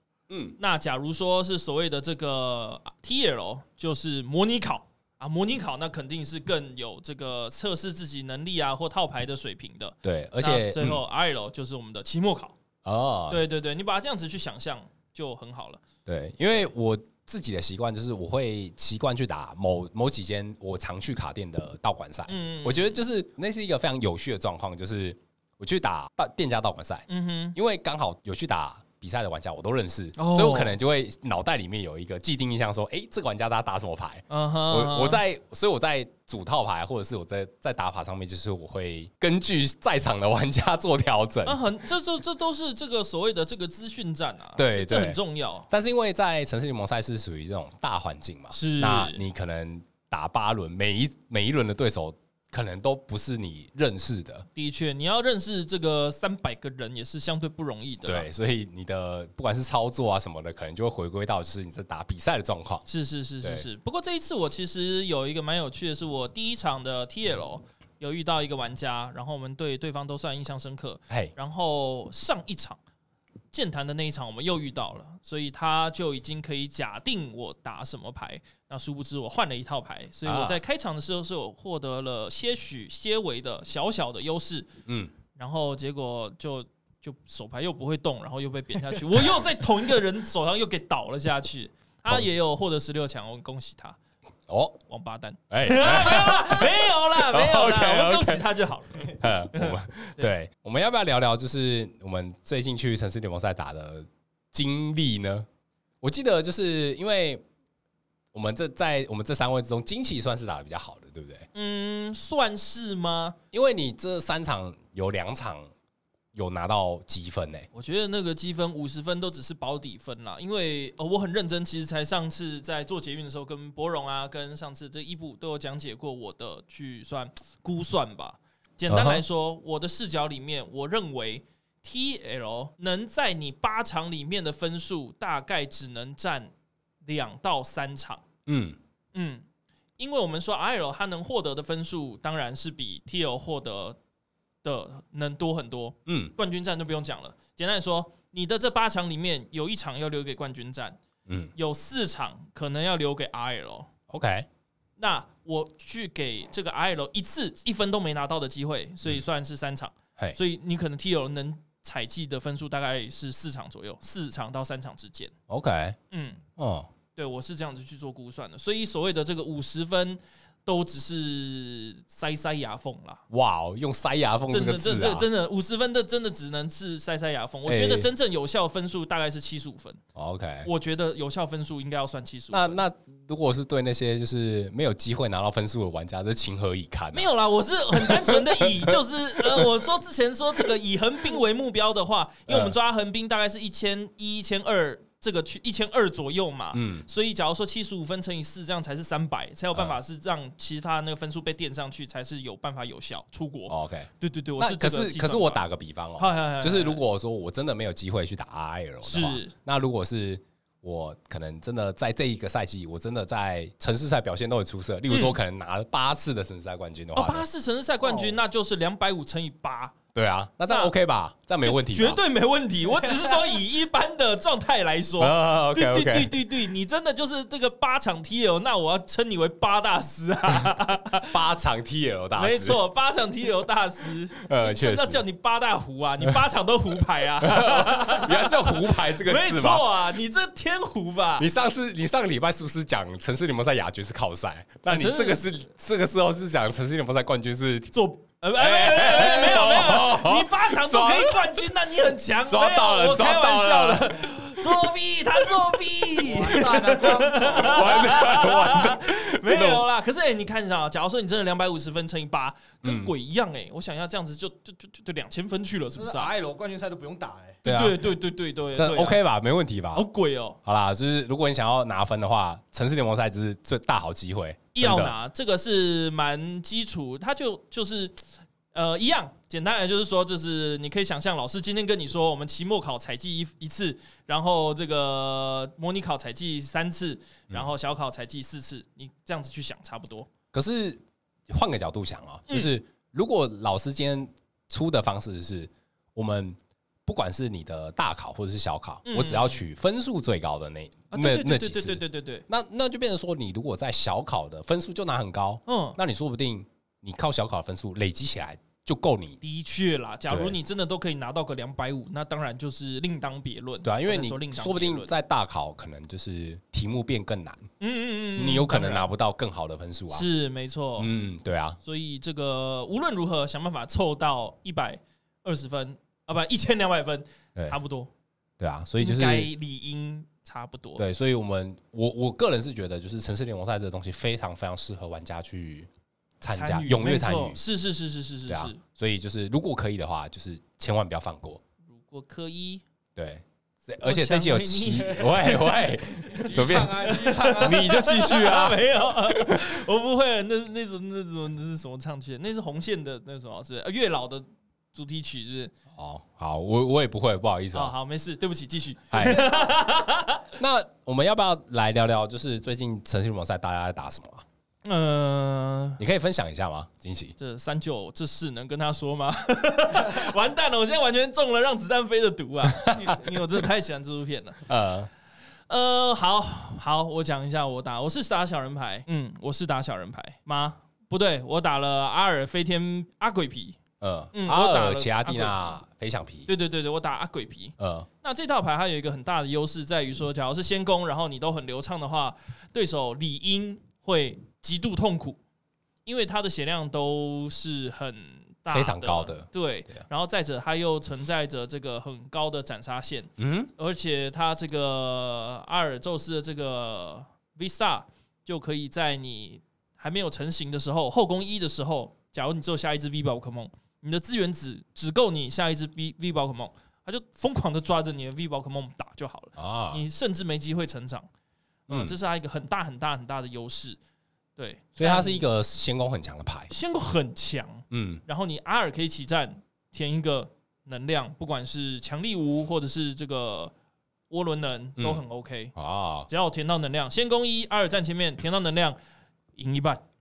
嗯，那假如说是所谓的这个 TL，就是模拟考。啊，模拟考那肯定是更有这个测试自己能力啊或套牌的水平的。对，而且那最后 RL 就是我们的期末考，嗯哦，对对对，你把它这样子去想象就很好了。对，因为我自己的习惯就是我会习惯去打某某几间我常去卡店的道馆赛。嗯，我觉得就是那是一个非常有趣的状况，就是我去打道店家道馆赛，嗯哼，因为刚好有去打。比赛的玩家我都认识，哦所以我可能就会脑袋里面有一个既定印象，说，哎、这个玩家他打什么牌？嗯哼，我我在，所以我在主套牌或者是我在在打法上面，就是我会根据在场的玩家做调整。那啊很这这这都是这个所谓的这个资讯站啊，对这这对很重要。但是因为在城市联盟赛是属于这种大环境嘛，是那你可能打八轮，每一每一轮的对手可能都不是你认识的，的确，你要认识这个三百个人也是相对啊不容易的。对，，所以你的不管是操作啊什么的，可能就会回归到就是你在打比赛的状况。是是是是对是。不过这一次我其实有一个蛮有趣的是，我第一场的 TL 有遇到一个玩家，然后我们对对方都算印象深刻。嘿，然后上一场健谈的那一场我们又遇到了，所以他就已经可以假定我打什么牌。那殊不知我换了一套牌，所以我啊在开场的时候是有获得了些许些微的小小的优势，嗯，然后结果就。就手牌又不会动，然后又被扁下去，我又在同一个人手上又给倒了下去。他也有获得十六强，我恭喜他，哦，王八 蛋！哦哎、没有啦，没 有啦， OK，OK 我们恭喜他就好了。 呃我们 对，我们要不要聊聊就是我们最近去城市联盟赛打的经历呢？我记得就是因为我们这在我们这三位之中，惊奇算是打的比较好的，对不对？嗯，算是吗？因为你这三场有两场有拿到积分呢、我觉得那个积分五十分都只是保底分啦，因为呃我很认真，其实才上次在做捷运的时候跟博荣啊，跟上次这一部都有讲解过我的去算估算吧。简单来说我的视角里面，我认为 TL 能在你八场里面的分数大概只能占两到三场。嗯，嗯，因为我们说 IL 它能获得的分数当然是比 TL 获得的能多很多。嗯冠军战就不用讲了。简单来说，你的这八场里面有一场要留给冠军战，嗯有四场可能要留给 RL。 ，OK，那我去给这个 RL 一次一分都没拿到的机会，所以算是三场。嘿，所以你可能 TL 能采集的分数大概是四场左右，四场到三场之间。 ，OK，嗯，哦，对我是这样子去做估算的。所以所谓的这个五十分，都只是塞塞牙缝啦。哇哦，用塞牙缝这真个的，字这啊，这真的五十分的，真的只能是塞塞牙缝。我觉得哎真正有效分数大概是七十五分， OK。我觉得有效分数应该要算七十五。那那如果是对那些就是没有机会拿到分数的玩家，这情何以堪、啊？没有啦，我是很单纯的以， 就是呃，我说之前说这个以横滨为目标的话，因为我们抓横滨大概是一千一、一千二这个区一千二左右嘛，嗯所以假如说七十五分乘以四，这样才是三百，才有办法是让其他那个分数被垫上去，才是有办法有效出国。 ，OK。对对对，我哦那是可这个是计可算是我法，打个比方哦、嗨嗨嗨就是如果说我真的没有机会去打 RL 的话是，那如果是我可能真的在这一个赛季，我真的在城市赛表现都很出色，例如说我可能拿了八次的城市赛冠军的嗯哦话，八次城市赛冠军，哦那就是两百五乘以八。对啊，那这样那 OK 吧？这样没问题吧，绝对没问题。我只是说以一般的状态来说。啊，OK 对对对 OK，对对，你真的就是这个八场 TL，那我要称你为八大师啊！八场 TL 大师，没，错，八场 TL 大师，呃你确真的实叫你八大胡啊，你八场都胡牌啊，原来是有胡牌这个没字错吗？啊，你这天胡吧你？上次你上个礼拜是不是讲城市联盟赛亚军是靠赛？那你真的这个是这个时候是讲城市联盟赛冠军是做呃没没没没没有 没有，你八场都抓可以冠军，那你很强，抓到没有了我开抓到玩笑了了，作弊，他作弊。完蛋了 光头，完蛋完蛋，没真的有啦，可是哎、欸你看一下啊，假如说你真的两百五十分乘以八，跟鬼一样哎、欸我想要这样子就就就就就两千分去了，是就不是是啊？ I E 罗冠军赛都不用打哎、 对啊对对对对对这对啊 OK 吧？没问题吧好？鬼哦、好啦，就是如果你想要拿分的话，城市联盟赛只是最大好机会，真的要拿这个是蛮基础，它就就是呃一样，简单来就是说，就是你可以想象老师今天跟你说，我们期末考采记一一次，然后这个模拟考采记三次，然后小考采记四次，你这样子去想差不多。可是换个角嗯度想啊，就是如果老师今天出的方式是我们不管是你的大考或者是小考，嗯我只要取分数最高的那啊，那对那对对对几对次，对对对，那那就变成说，你如果在小考的分数就拿很高，嗯，那你说不定你靠小考的分数累积起来就够你的确啦。假如对你真的都可以拿到个两百五，那当然就是另当别论。对啊，因为我在你说另当说不别定论在大考可能就是题目变更难，嗯嗯嗯嗯，你有可能当然拿不到更好的分数啊。是哦没错。嗯，对啊，所以这个无论如何想办法凑到一百二十分啊，不一千两百分，对差不多，对啊，所以就应该是理应差不多。对，所以我们我我个人是觉得，就是城市联盟赛这个东西非常非常适合玩家去参加，与踊跃没参错与，是是是是是是对啊是。。所以就是如果可以的话，就是千万不要放过。如果可以，对，这我而且这想期有为你，七， 喂喂，左边唱啊，你唱啊，你就继续啊 没有，我不会。那那首那首那是什么唱去？那是红线的那什么？是不是呃月老的主题曲？是不是？哦，好，我我也不会，不好意思好啊。哦好，没事，对不起，继续。嗨，哎那我们要不要来聊聊，就是最近城市联盟赛大家在打什么、啊？嗯、你可以分享一下吗？惊喜这三九这事能跟他说 吗？完蛋了，我现在完全中了让子弹飞的毒 啊！因为我真的太喜欢这部片了。呃，呃，好好，我讲一下我打，我是打小人牌，嗯，我是打小人牌吗？不对，我打了阿尔飞天阿鬼皮，呃，嗯阿我打尔了奇亚蒂阿娜飞想皮，对对对对，我打阿鬼皮。呃，那这套牌它有一个很大的优势，在于说，假如是先攻，然后你都很流畅的话，对手理应会极度痛苦，因为它的血量都是很大非常高的对对啊，然后再者，它又存在着这个很高的斩杀线，嗯，而且它这个阿尔宙斯的这个 V Star 就可以在你还没有成型的时候，后宫一的时候，假如你只有下一只 V 宝可梦，你的资源只只够你下一只 V V 宝可梦，它就疯狂的抓着你的 V 宝可梦打就好了，啊，你甚至没机会成长。嗯，嗯，这是它一个很大很大很大的优势。对，所以它是一个先攻很强的牌，先攻很强，嗯，然后你阿尔可以起战填一个能量，不管是强力无或者是这个涡轮能都很 OK。啊只要我填到能量，先攻一，阿尔站前面填到能量，赢一半，